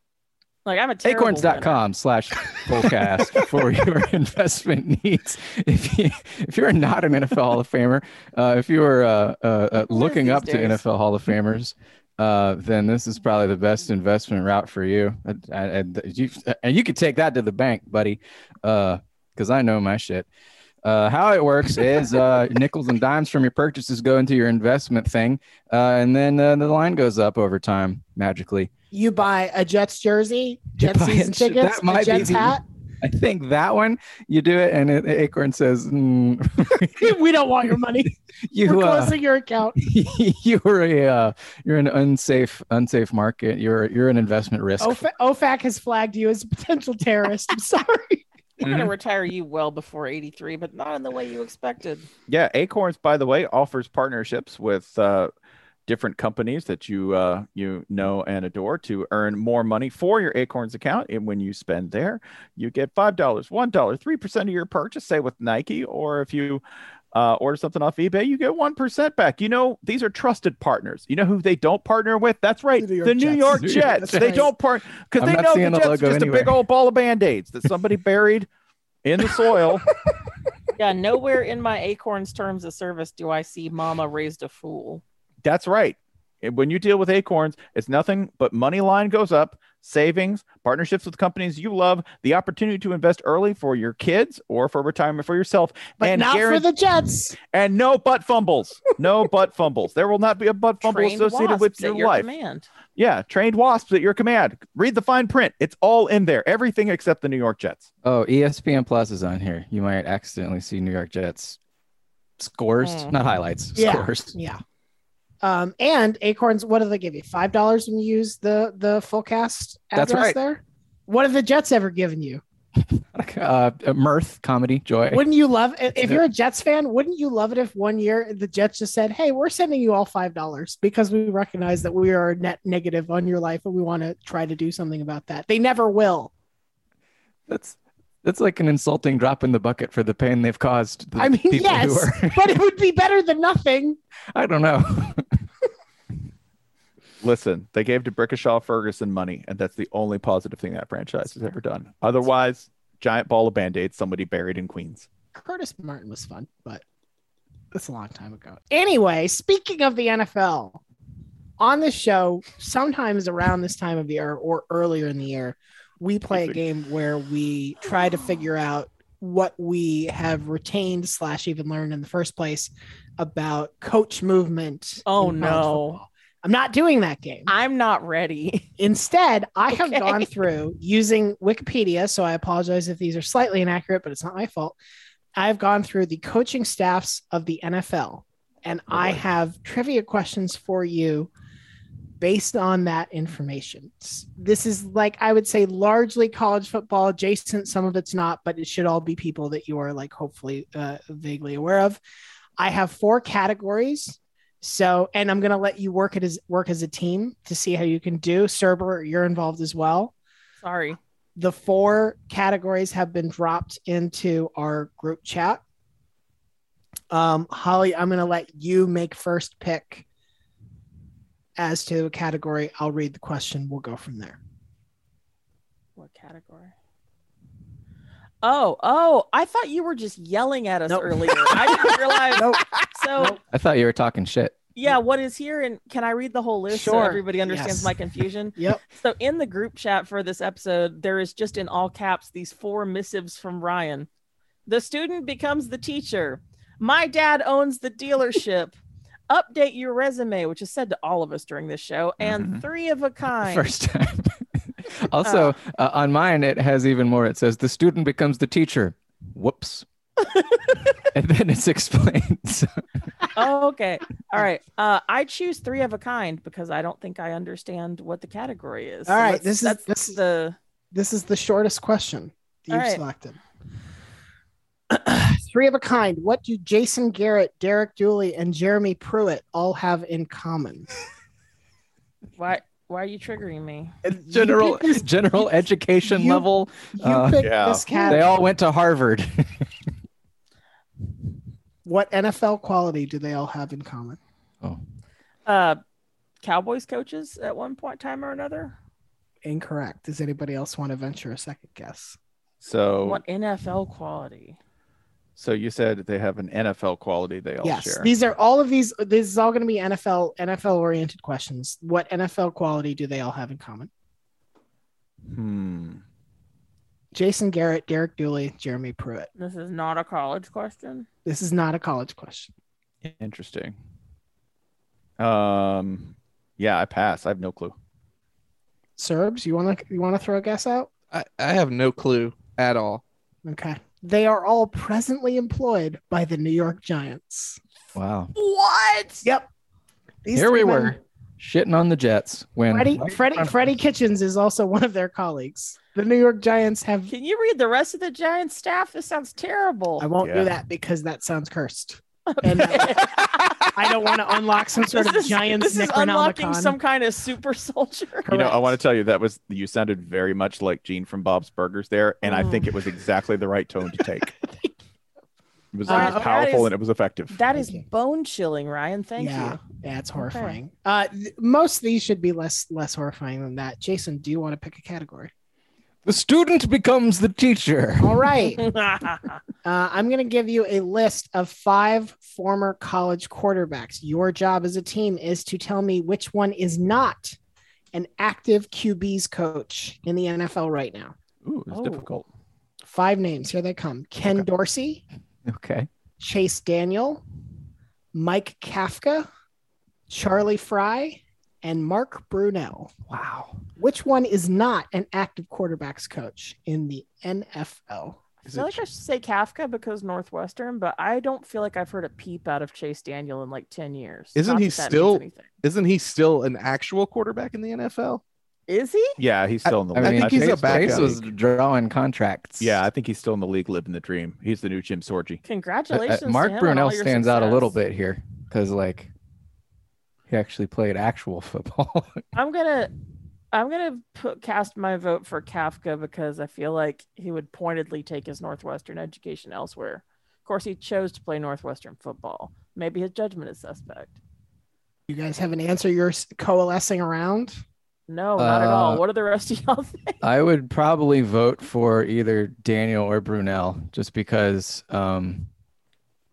Like I'm a terrible winner. acorns.com slash fullcast for your investment needs if, you, if you're not an nfl hall of famer uh, if you are uh, uh, uh, looking these up to days? nfl hall of famers uh, then this is probably the best investment route for you and, and, you, and you could take that to the bank buddy because i know my shit uh, how it works is uh, nickels and dimes from your purchases go into your investment thing, uh, and then uh, the line goes up over time magically. You buy a Jets jersey, You Jets buy a season Jet- tickets, that might a be Jets the- hat. I think that one you do it, and it, Acorn says, mm, we don't want your money. "You We're uh, closing your account. you are a uh, you're an unsafe unsafe market. You're you're an investment risk." Ofa- OFAC has flagged you as a potential terrorist. I'm sorry. They're Mm-hmm. gonna retire you well before 83, but not in the way you expected. Yeah, Acorns, by the way, offers partnerships with uh, different companies that you uh, you know and adore to earn more money for your Acorns account. And when you spend there, you get five dollars, one dollar, three percent of your purchase, say with Nike, or if you uh, order something off eBay, you get one percent back. You know these are trusted partners. You know who they don't partner with? That's right, The New York the New Jets. York New Jets. York Jets. They don't partner because I'm they not know the seeing the Jets is logo just a big anywhere. old ball of band aids that somebody buried in the soil. Yeah, nowhere in my Acorns terms of service do I see Mama raised a fool. That's right. And When you deal with acorns, it's nothing but money line goes up, savings, partnerships with companies you love, the opportunity to invest early for your kids or for retirement for yourself, But and not guaran- for the Jets. and no butt fumbles, no butt fumbles. There will not be a butt fumble Trained associated with wasps your, at your life. command. Yeah, trained wasps at your command. Read the fine print. It's all in there. Everything except the New York Jets. Oh, ESPN Plus is on here. You might accidentally see New York Jets scores, Mm. not highlights. Yeah. Scores. Yeah. Um, and Acorns, what do they give you? Five dollars when you use the the full cast address That's right. there? What have the Jets ever given you? Uh, mirth, comedy, joy. Wouldn't you love if you're a Jets fan? Wouldn't you love it if one year the Jets just said, "Hey, we're sending you all five dollars because we recognize that we are net negative on your life, and we want to try to do something about that." They never will. That's that's like an insulting drop in the bucket for the pain they've caused. The I mean, people yes, who are, but it would be better than nothing. I don't know. Listen, they gave DeBrickashaw Ferguson money, and that's the only positive thing that franchise has ever done. Otherwise, giant ball of band-aids somebody buried in Queens. Curtis Martin was fun, but that's a long time ago. Anyway, speaking of the NFL, on this show, sometimes around this time of year or earlier in the year, we play a game where we try to figure out what we have retained slash even learned in the first place about coach movement. Oh, in college no. football. I'm not doing that game. I'm not ready. Instead, I have Okay. gone through using Wikipedia. So I apologize if these are slightly inaccurate, but it's not my fault. I've gone through the coaching staffs of the NFL and I have trivia questions for you based on that information. S- This is like, I would say, largely college football adjacent. Some of it's not, but it should all be people that you are like hopefully uh, vaguely aware of. I have four categories. So, and I'm going to let you work it as work as a team to see how you can do. Cerber, you're involved as well. Sorry. The four categories have been dropped into our group chat. Um, Holly, I'm going to let you make first pick as to a category. I'll read the question. We'll go from there. What category? Oh, oh, I thought you were just yelling at us Nope. earlier. I didn't realize. Nope. So, I thought you were talking shit. yeah, what is here? And can I read the whole list so Sure. everybody understands Yes. my confusion? Yep. So, in the group chat for this episode, there is just in all caps these four missives from Ryan. The student becomes the teacher. My dad owns the dealership. Update your resume, which is said to all of us during this show, and Mm-hmm. Mhm. three of a kind. First time. also, uh, on mine, it has even more. It says the student becomes the teacher. Whoops. and then it's explained. So, oh, okay. All right. Uh, I choose three of a kind because I don't think I understand what the category is. All right, let's- this is- that's this is- the This is the shortest question that All you've right. selected. Three of a kind. What do Jason Garrett, Derek Dooley, and Jeremy Pruitt all have in common? why. Why are you triggering me? general this- general education you- level. You Uh, pick Yeah. this They category. all went to Harvard. what NFL quality do they all have in common? oh, Uh, Cowboys coaches at one point in time or another. Incorrect. Does anybody else want to venture a second guess? Oh. So, What NFL quality? so you said they have an NFL quality they all yes. share. These are all of these. This is all going to be NFL NFL oriented questions. What NFL quality do they all have in common? hmm. Jason Garrett, Derek Dooley, Jeremy Pruitt. This is not a college question. This is not a college question. Interesting. Um, yeah, I pass. I have no clue. Serbs, you want to you want to throw a guess out? I, I have no clue at all. Okay. They are all presently employed by the New York Giants. wow. What? Yep. These Here we three men- were. Shitting on the Jets when Freddie, Freddie, Freddie Kitchens is also one of their colleagues. The New York Giants have Can you read the rest of the Giants staff? This sounds terrible. I won't Yeah. do that because that sounds cursed. And uh, I don't want to unlock some sort This of is- Giants This is unlocking Necronomicon. some kind of super soldier. You know, I Correct. want to tell you that was you sounded very much like Gene from Bob's Burgers there, and I Mm. think it was exactly the right tone to take. It was, it Uh, was that powerful is- and it was effective. That is Thank you. bone chilling, Ryan. Thank yeah, you. yeah, it's horrifying. Uh, th- most of these should be less less horrifying than that. Jason, do you want to pick a category? the student becomes the teacher. All right, uh, okay. I'm going to give you a list of five former college quarterbacks. Your job as a team is to tell me which one is not an active QB's coach in the NFL right now. Ooh, it was Oh. difficult. Five names. Here they come: Ken Dorsey, Okay. Chase Daniel, Mike Kafka, Charlie Fry, and Mark Brunell. Wow. Which one is not an active quarterbacks coach in the NFL? I feel like I should say Kafka because Northwestern, but I don't feel like I've heard a peep out of Chase Daniel in like 10 years. Isn't Not he that that means still- anything. Isn't he still an actual quarterback in the NFL? Is he? Yeah, he's still in the I mean, league. think he's a Chase- backup. Chase was drawing contracts. yeah, I think he's still in the league living the dream. He's the new Jim Sorgi. Uh, uh, Congratulations. to Mark him on all Brunell your stands out a little success. bit here because, like, he actually played actual football. I'm gonna I'm gonna put cast my vote for Kafka because I feel like he would pointedly take his Northwestern education elsewhere. Of course, he chose to play Northwestern football. Maybe his judgment is suspect. You guys have an answer you're s- coalescing around? No, not at all. Uh, What do the rest of y'all think? I would probably vote for either Daniel or Brunell just because um,